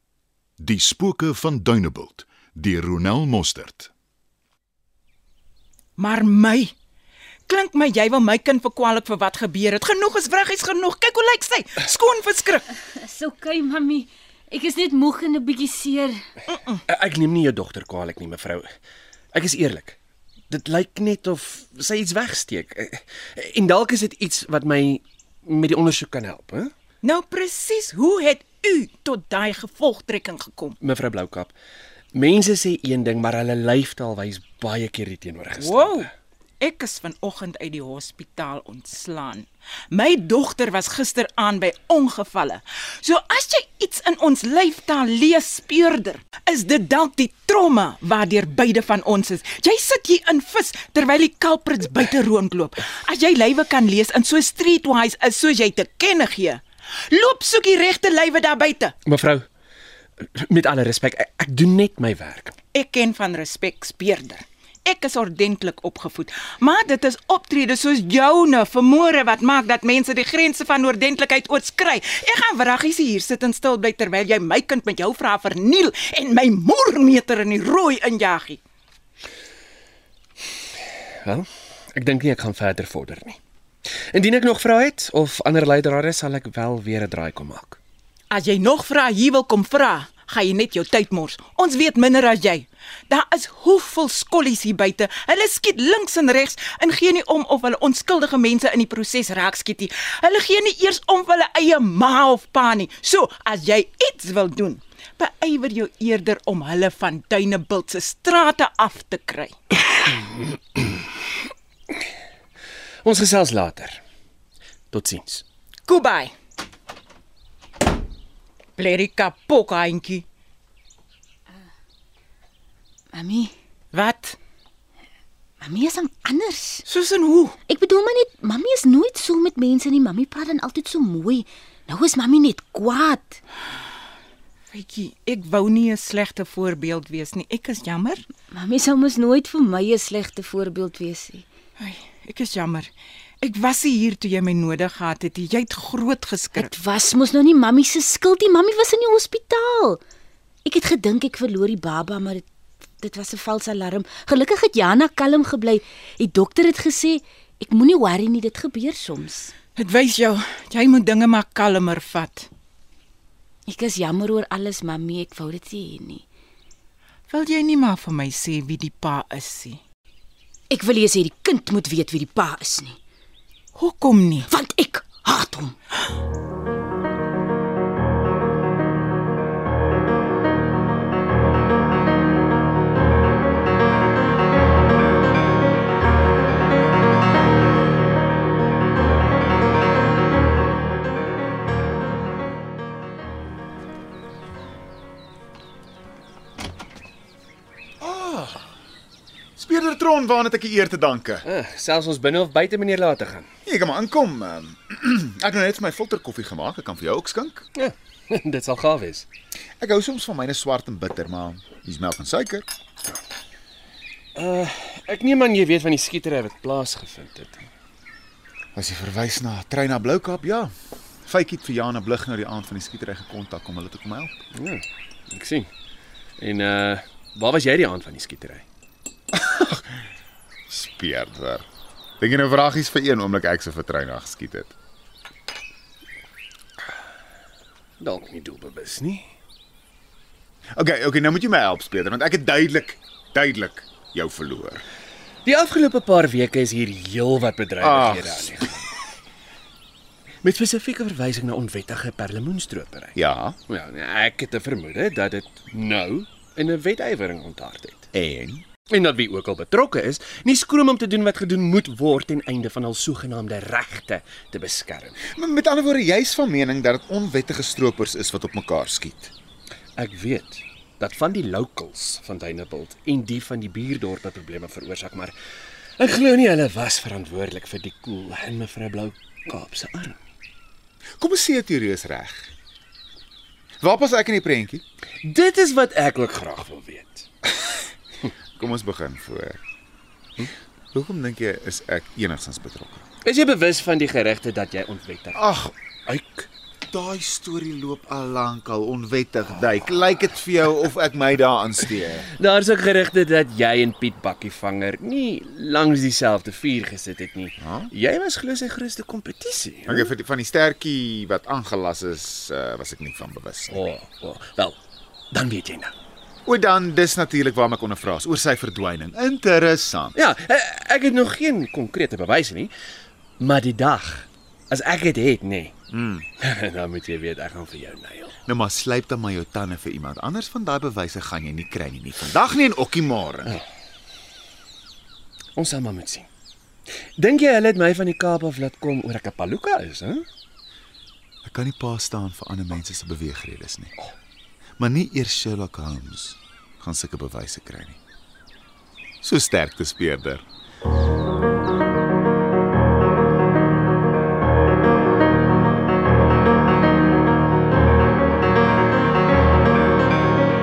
Die spooke van Dunebuld deur Ronel Mostert. Maar my klink my jy wil my kind verkwalik vir wat gebeur het. Genoeg is wriggies genoeg. Kyk hoe lyk sy. Skoon verskrik. Dis okay, mami. Ek is net moeg en 'n bietjie seer. Eh, Ek neem nie jou dogter kwaadlik nie, mevrou. Ek is eerlik. Dit lyk net of sy iets wegsteek. Eh, En dalk is dit iets wat my met die ondersoek kan help, hè? Nou presies, hoe het u tot daai gevolgtrekking gekom? Mevrou Bloukap. Mense sê een ding, maar hulle lyfstaal wys baie keer die Wow. teenoorgestelde. Ek is vanoggend uit die hospitaal ontslaan. My dogter was gisteraand by ongevalle. So as jy iets in ons lyftaal lees speurder, is dit dalk die trauma waardeur beide van ons is. Jy sit hier in vis terwyl die culprits buite rondloop. As jy lywe kan lees in so streetwise is soos jy te kenne gee. Loop soek die regte lywe daar buite. Mevrou, met alle respek, ek, ek doen net my werk. Ek ken van respek speerder. Ek is ordentlik opgevoed, maar dit is optrede soos joune vermoere wat maak dat mense die grense van ordentlikheid oorskry. Ek gaan wraggies hier sit en stil bly terwyl jy my kind met jou vrae verniel en my moermeter in die rooi injaggie. Wel, ek dink nie ek gaan verder vorder nie. Indien ek nog vrae het of ander leidrade sal ek wel weer 'n draai kom maak. As jy nog vra hier wil kom vra, gaan jy net jou tyd mors. Ons weet minder as jy. Daar is hoeveel skollies hier buite. Hulle skiet links en regs en gee nie om of hulle onskuldige mense in die proses raakskiet nie. Hulle gee nie eers om vir hulle eie ma of pa nie. So, as jy iets wil doen, beywer jou eerder om hulle van Dunebuld se strate af te kry. Ons gesels later. Totsiens. Goodbye. Blerry kapok, eintjie. Mami, Wat? mami is aan anders. Susan hoe? Ek bedoel maar net, mami is nooit so met mense nie. Mami praat dan altyd so mooi. Nou is mami net kwaad. Kykie, ek wou nie 'n slegte voorbeeld wees nie. Ek is jammer. Mami sou mos nooit vir my 'n slegte voorbeeld wees nie. Ai, ek is jammer. Ek was nie hier toe jy my nodig gehad het nie. Jy het groot geskrik. Dit was mos nou nie mami se skuld nie. Mami was in die hospitaal. Ek het gedink ek verloor die baba, maar dit dit was 'n valse alarm. Gelukkig het Jana kalm gebly. Die dokter het gesê ek moenie worry nie, dit gebeur soms. Dit wys jou jy moet dinge maar kalmer vat. Ek is jammer oor alles, mami. Ek wou dit nie hê nie. Wil jy nie maar vir my sê wie die pa is nie? Ek wil eers hê die kind moet weet wie die pa is nie, Hoekom nie? want ek haat hom. Speurdertron waaraan het ek die eer te danke. Uh, selfs ons binne of buite meneer later gaan. Ek gaan maar inkom. ehm, ek het nou net vir my filter koffie gemaak. Ek kan vir jou ook skink. Ja, dit sal gaaf wees. Ek hou soms van myne swart en bitter, maar hier's melk en suiker. Ek neem aan jy weet van die skietery wat plaasgevind het. As jy verwys na Trein na Bloukap, ja. Faitjie het vir Jana Blug nou die aand van die skietery gekontak om hulle te kom help. Ja, ek sien. En uh waar was jy die aand van die skietery? Speurder. Dink jy nou vragies vir een oomblik ek se vir Trein na geskiet het? Dalk nie doelbewus nie. Okay, okay, nou moet jy my help, Speurder, want ek het duidelik, duidelik jou verloor. Die afgelope paar weke is hier heelwat bedrywighede Ag. aan die gang. Met spesifieke verwysing na onwettige perlemoenstropery. Ja, Ja, ek het 'n vermoede dat dit nou in 'n wetywering ontaard het. en En dat wie ook al betrokke is, nie skroom om te doen wat gedoen moet word ten einde van hul sogenaamde regte te beskerm. Maar met ander woorde, jy's van mening dat dit onwettige stroopers is wat op mekaar skiet. Ek weet dat van die locals van Dunebuld en die van die buurdorpe probleme veroorsaak, maar ek glo nie hulle was verantwoordelik vir die koel in mevrou Blou Kaap se arm. Kom ons sê jou teorie is reg. Waar pas ek in die prentjie? Dit is wat ek ook graag wil weet. Kom ons begin voor. Hm? Hoekom dink jy is ek enigstens betrokke? Is jy bewus van die gerugte dat jy onwettig Ag, uik Daai storie loop al lank al onwettig duik. Lyk dit vir jou of ek my daaraan steur? Daar's ook gerugte dat jy en Piet Bakkievanger nie langs dieselfde vuur gesit het nie. Huh? Jy was glo sy grootste kompetisie. Okay, vir die, van die stertjie wat aangelas is, uh, was ek nie van bewus nie. O, oh, oh, wel, dan weet jy nou. O dan, dis natuurlik waarom ek ondervraas oor sy verdwyning. Interessant. Ja, eh, ek het nog geen konkrete bewyse nie, maar die dag as ek dit het, nê. Mm. dan moet jy weet ek gaan vir jou nail. Nou maar slyp dan maar jou tande vir iemand anders van daai bewyse gaan jy nie kry nie, nie vandag nie en okkie môre. Ons sal maar moet sien. Dink jy hulle het my van die Kaap af laat kom oor ek 'n paluka is, hè? Ek kan nie pa staan vir ander mense se beweegredes nie. Maar nie eers Sherlock Holmes gaan sulke bewyse kry nie. So sterk te speerder.